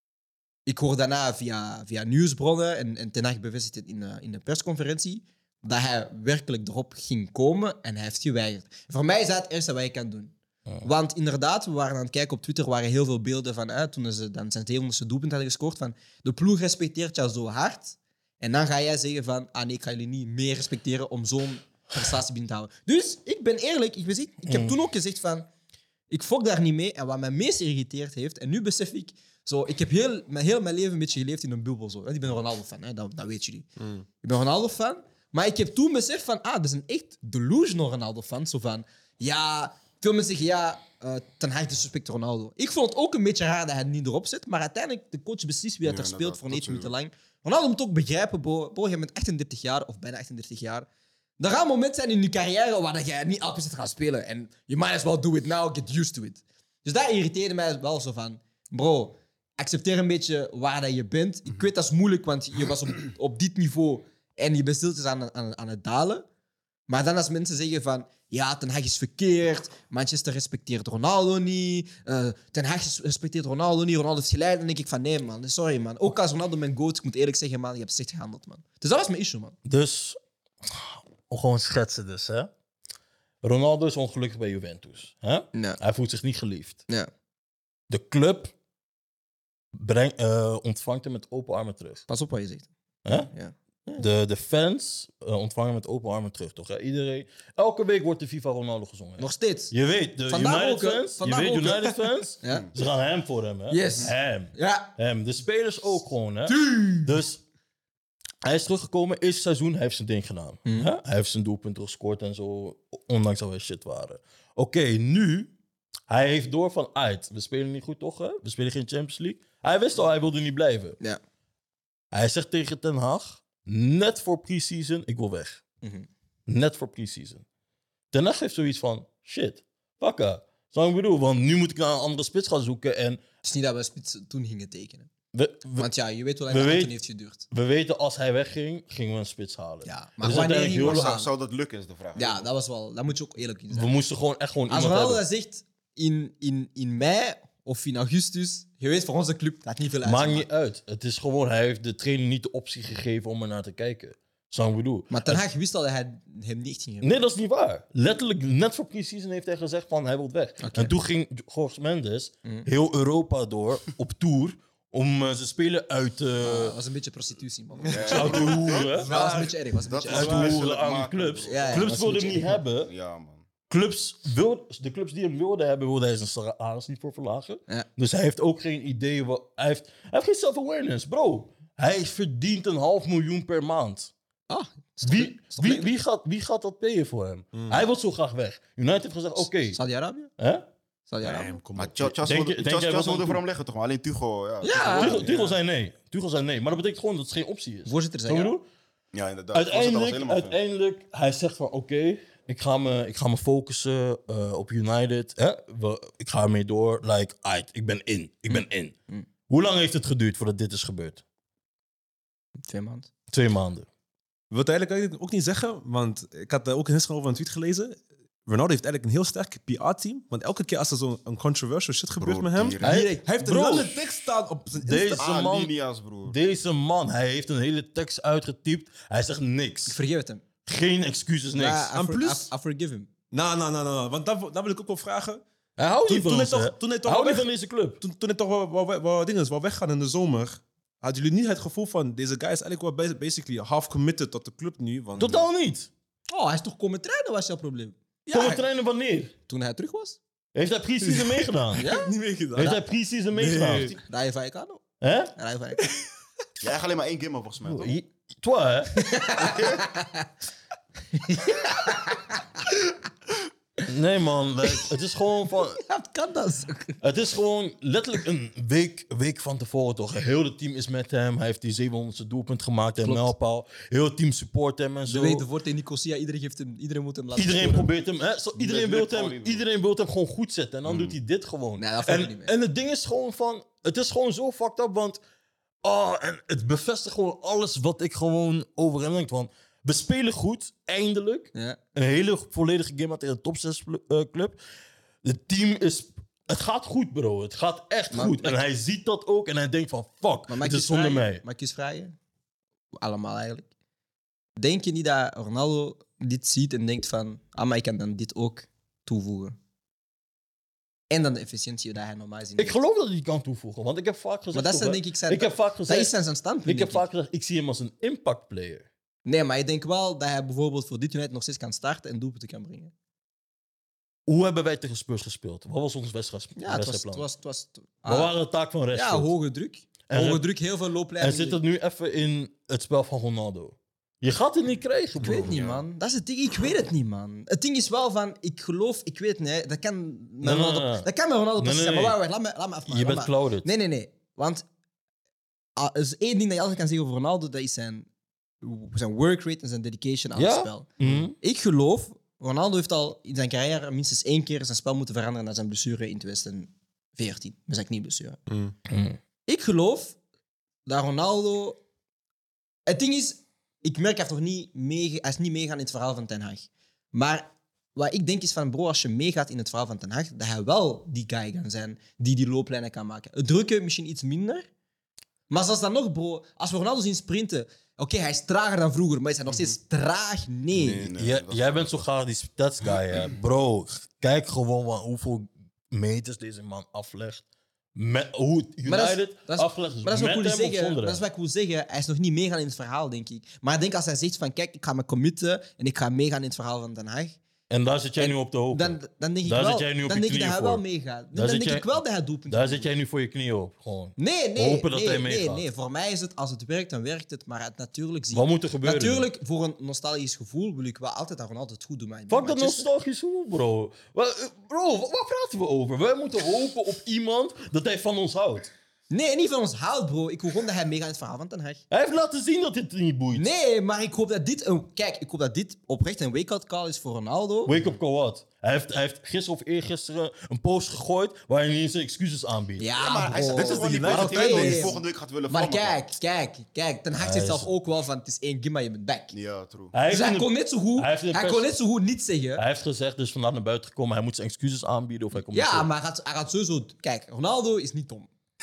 Ik hoor daarna via, via nieuwsbronnen, en, en Ten bevestigt het in de, in de persconferentie, dat hij werkelijk erop ging komen en hij heeft geweigerd. Voor mij is dat het eerste wat je kan doen. Want inderdaad, we waren aan het kijken op Twitter, waren heel veel beelden van, hè, toen ze dan zijn 200ste doelpunt hadden gescoord, van de ploeg respecteert jou zo hard. En dan ga jij zeggen van, ah nee, ik ga jullie niet meer respecteren om zo'n prestatie binnen te houden. Dus ik ben eerlijk, ik, ik, ik heb toen ook gezegd van, ik fok daar niet mee. En wat mij meest irriteerd heeft, en nu besef ik, zo, ik heb heel, mijn, heel mijn leven een beetje geleefd in een bubbel. Zo. hè. Ik ben een Ronaldo-fan, hè, dat, dat weten jullie. Ik ben Ronaldo-fan. Maar ik heb toen beseft van, ah, dat is een echt delusional Ronaldo-fan. Zo van, ja, veel mensen zeggen, ja, eh ten Hag disrespect Ronaldo. Ik vond het ook een beetje raar dat hij het niet erop zet. Maar uiteindelijk, de coach beslist wie dat Ja, er speelt voor 90 minuten lang. Ronaldo moet ook begrijpen, bro, bro, je bent 38 jaar, of bijna 38 jaar. Er gaan momenten zijn in je carrière waar dat jij niet elke wedstrijd gaat spelen. En you might as well do it now, get used to it. Dus dat irriteerde mij wel zo van, bro, accepteer een beetje waar dat je bent. Ik weet dat is moeilijk, want je was op, op dit niveau en je bent stiltjes aan, aan, aan het dalen. Maar dan als mensen zeggen van, ja, Ten Hag is verkeerd, Manchester respecteert Ronaldo niet, eh, Ten Hag respecteert Ronaldo niet, Ronaldo heeft geleid. Dan denk ik van, nee man, sorry man. Ook als Ronaldo mijn goat, ik moet eerlijk zeggen man, je hebt slecht gehandeld man. Dus dat was mijn issue man. Dus, om gewoon schetsen dus, hè. Ronaldo is ongelukkig bij Juventus. Hè? Ja. Hij voelt zich niet geliefd. Ja. De club breng, eh, ontvangt hem met open armen terug. Pas op wat je zegt. Hè? Ja. De, de fans eh, ontvangen met open armen terug, toch? Hè? Iedereen, elke week wordt de FIFA Ronaldo gezongen. hè? Nog steeds. Je weet, de Vandaag United ook, fans, je weet ook? United fans, Ja. ze gaan hem voor hem, hè? Yes. Hem. Ja. Hem. De spelers ook gewoon, hè? Dus hij is teruggekomen, eerste seizoen, hij heeft zijn ding gedaan. Mhm. Hè? Hij heeft zijn doelpunten gescoord en zo, ondanks dat we shit waren. Oké, nu, hij heeft door van, uit, we spelen niet goed toch, hè? We spelen geen Champions League. Hij wist al, hij wilde niet blijven. Ja. Hij zegt tegen Ten Hag, net voor pre-season, ik wil weg. Mhm. Net voor pre-season. Ten Hag heeft zoiets van, shit, pakka. Zo ik bedoel, want nu moet ik naar een andere spits gaan zoeken. En Het is niet dat we spits toen gingen tekenen. we, we, Want ja, je weet wel we dat Anthony weten- heeft geduurd. we weten, als hij wegging, gingen we een spits halen. Ja, Dus maar wanneer we lang- Zou, gaan? zou dat lukken, is de vraag. Ja, dat was wel... Dat moet je ook eerlijk in We zijn. moesten gewoon echt gewoon Als iemand Ronaldo hebben. zegt in, in, in mei of in augustus, je weet voor onze club dat niet veel uit. Maakt niet uit. Het is gewoon, hij heeft de trainer niet de optie gegeven om er naar te kijken. Zo ik bedoel. Maar Ten Hag wist al dat hij hem niet ging hebben. Nee, dat is niet waar. Letterlijk, net voor pre-season heeft hij gezegd van hij wil weg. Oké. En toen ging Jorge Mendes Mhm. heel Europa door op tour om eh, zijn spelen uit, Ah, eh dat was een beetje prostitutie, man. uit te hoeren. Dat was een beetje erg. Was een Dat beetje Uit erg. te wel- hoeren aan maken, clubs. Ja, ja, clubs wilden hem niet hebben. Ja, man. Clubs wil, de clubs die hem wilden hebben, wilde hij zijn salaris niet voor verlagen. Ja. Dus hij heeft ook geen idee. Wat, hij, heeft, hij heeft geen self-awareness, bro. Hij verdient een half miljoen per maand. Ah, Wie, wie, wie, gaat, wie gaat dat payen voor hem? Hij wil zo graag weg. United heeft gezegd, oké. Saudi-Arabië? hè? Saudi-Arabië? Kom Maar je- wilde- voor hem leggen, toch? Maar alleen Tuchel, ja. Ja. Tuchel, Tuchel ja. zei nee. Tuchel zei nee. Maar dat betekent gewoon dat het geen optie is. Voorzitter zei ja. Ja, inderdaad. Uiteindelijk, uiteindelijk, hij zegt van oké, ik ga me, ik ga me focussen eh, op United. Hè? We, ik ga ermee door. Like, aight, ik ben in. Ik ben in. Mm. Hoe lang heeft het geduurd voordat dit is gebeurd? Twee maanden. Twee maanden. Ik het eigenlijk eigenlijk ook niet zeggen, want ik had ook gisteren over een tweet gelezen. Ronaldo heeft eigenlijk een heel sterk PR-team. Want elke keer als er zo'n een controversial shit gebeurt Broer, met hem, hij, heeft een Bro. lange tekst staan op zijn. Deze Ah, man, Linia's, broer. deze man, hij heeft een hele tekst uitgetypt. Hij zegt Ik niks. vergeef het hem. Geen excuses, niks. Ja, En plus- I- I forgive him. Nou, nou, nou, nou, want daar, daar wil ik ook wel vragen. hij houdt niet van toen ons, hij toch- toen hij toch Hij houdt niet van deze club. Toen, toen het toch wel, wel, wel, wel dingen is, wel weggaan in de zomer, hadden jullie niet het gevoel van deze guy is eigenlijk wel bas- basically half committed tot de club nu? Want, Totaal niet. Oh, hij is toch komen trainen, was jouw probleem? Ja, het trainen wanneer? Toen hij terug was? Heeft hij pre-season meegedaan? hij heeft niet meegedaan. Heeft hij pre-season meegedaan? Nee. Rayo Vallecano. Hè? Rayo Vallecano. Jij hebt alleen maar één game volgens mij, Toi, hè? nee, man. like, het is gewoon van... Ja, het kan dat. Het is gewoon letterlijk een week, week van tevoren toch. Heel het team is met hem. Hij heeft die 700 doelpunt gemaakt en mijlpaal. Heel het team support hem en Ze zo. weten voor tegen Nicosia, iedereen, geeft hem, iedereen moet hem laten Iedereen scoren. probeert hem, hè? Zo, iedereen, wil hem, iedereen wil hem gewoon goed zetten. En dan doet hij dit gewoon. Nee, dat en, niet mee. en het ding is gewoon van, het is gewoon zo fucked up, want oh, en het bevestigt gewoon alles wat ik gewoon over hem denk. Want we spelen goed, eindelijk. Ja. Een hele volledige game tegen een top 6 club. Het team is, het gaat goed bro, het gaat echt Maar- goed. En hij ziet dat ook en hij denkt van fuck, Maar het is zonder mij. Mag ik eens vragen? Allemaal eigenlijk. Denk je niet dat Ronaldo dit ziet en denkt van... Ah, maar ik kan dan dit ook toevoegen? En dan de efficiëntie dat hij normaal ziet. Ik geloof dat hij die kan toevoegen, want ik heb vaak gezegd... Maar dat is toch, dan denk ik zijn... ik heb vaak dat gezegd, is zijn, zijn standpunt, ik heb vaak gezegd, ik zie hem als een impact player. Nee, maar ik denk wel dat hij bijvoorbeeld voor dit United nog steeds kan starten en doelpunten kan brengen. Hoe hebben wij tegen Spurs gespeeld? Wat was ons wedstrijd, Ja, het was... Het wedstrijdplan? was, het was Wat waren de taak van ja, Rashford? hoge druk. En- hoge druk, heel veel en looplijnen. zit het nu even in het spel van Ronaldo? Je gaat het niet krijgen, Ik bro. weet het niet, man. Dat is het ding. Ik weet het niet, man. Het ding is wel van, ik geloof, ik weet het niet. Dat kan met nee, Ronaldo, nee. Dat kan met Ronaldo precies nee, zijn. Maar nee. wacht, wacht, laat me, laat me afmaken. Je laat bent me- clouded. Nee, nee, nee. Want ah, er is één ding dat je altijd kan zeggen over Ronaldo, dat is zijn, zijn work rate en zijn dedication aan Ja? het spel. Mhm. Ik geloof, Ronaldo heeft al in zijn carrière minstens één keer zijn spel moeten veranderen na zijn blessure in 2014. Met zijn knieblessure. Mm. Mhm. Ik geloof dat Ronaldo. Het ding is, ik merk hij heeft toch niet meege... hij is niet meegaan in het verhaal van Ten Hag. Maar wat ik denk is van, bro, als je meegaat in het verhaal van Ten Hag, dat hij wel die guy kan zijn die die looplijnen kan maken. Het drukken misschien iets minder. Maar zelfs dan nog, bro, als we Ronaldo zien sprinten, oké, hij is trager dan vroeger, maar is hij nog steeds traag? Nee. Nee, nee, Jij- is bent zo graag die stats guy, hè. Bro, kijk gewoon wat, hoeveel meters deze man aflegt. Met, hoe United Maar dat is, dat is, afgelegd is. maar dat is wat ik wil zeggen. Dat is wat ik wil zeggen. Hij is nog niet meegaan in het verhaal, denk ik. Maar ik denk als hij zegt van, kijk, ik ga me committen en ik ga meegaan in het verhaal van Den Haag, En daar zit jij En nu op te hopen. dan, dan denk ik Daar wel, zit jij nu op dan je denk ik dat hij wel meegaat. Dan, Daar denk jij- ik wel dat hij doelpunt Daar zit jij nu voor je knieën op. Gewoon. Nee, nee. Hopen dat nee, hij nee, meegaat. nee. Voor mij is het, als het werkt, dan werkt het. Maar het, natuurlijk zie Wat moet er gebeuren? Natuurlijk, voor een nostalgisch gevoel wil ik wel altijd Ronaldo het goed doet. Maar Fuck dat nostalgisch hoe, bro. Eh, Bro, wat praten we over? Wij moeten hopen op iemand dat hij van ons houdt. Nee, niet van ons houdt, bro. Ik gewoon dat hij meegaat in het verhaal van Ten Hag. Hij heeft laten zien dat dit niet boeit. Nee, maar ik hoop dat dit... Een, kijk, ik hoop dat dit oprecht een wake-up call is voor Ronaldo. Wake up call what? Hij heeft, hij heeft gisteren of eergisteren een post gegooid waar hij zijn excuses aanbiedt. Ja, Maar hij bro. zegt, dit is de die United die base. volgende week gaat willen Maar kijk, kijk, kijk. Ten Hag Hij zegt is- zelf ook wel van, het is één game, maar je bent back. Ja, true. Hij Dus hij in de- kon net zo goed, hij heeft in de hij pers- kon net zo goed niet zeggen. hij heeft gezegd, dus vandaag naar buiten gekomen, hij moet zijn excuses aanbieden of hij komt Ja, maar hij gaat, hij gaat sowieso... Kijk, Ronaldo is niet dom.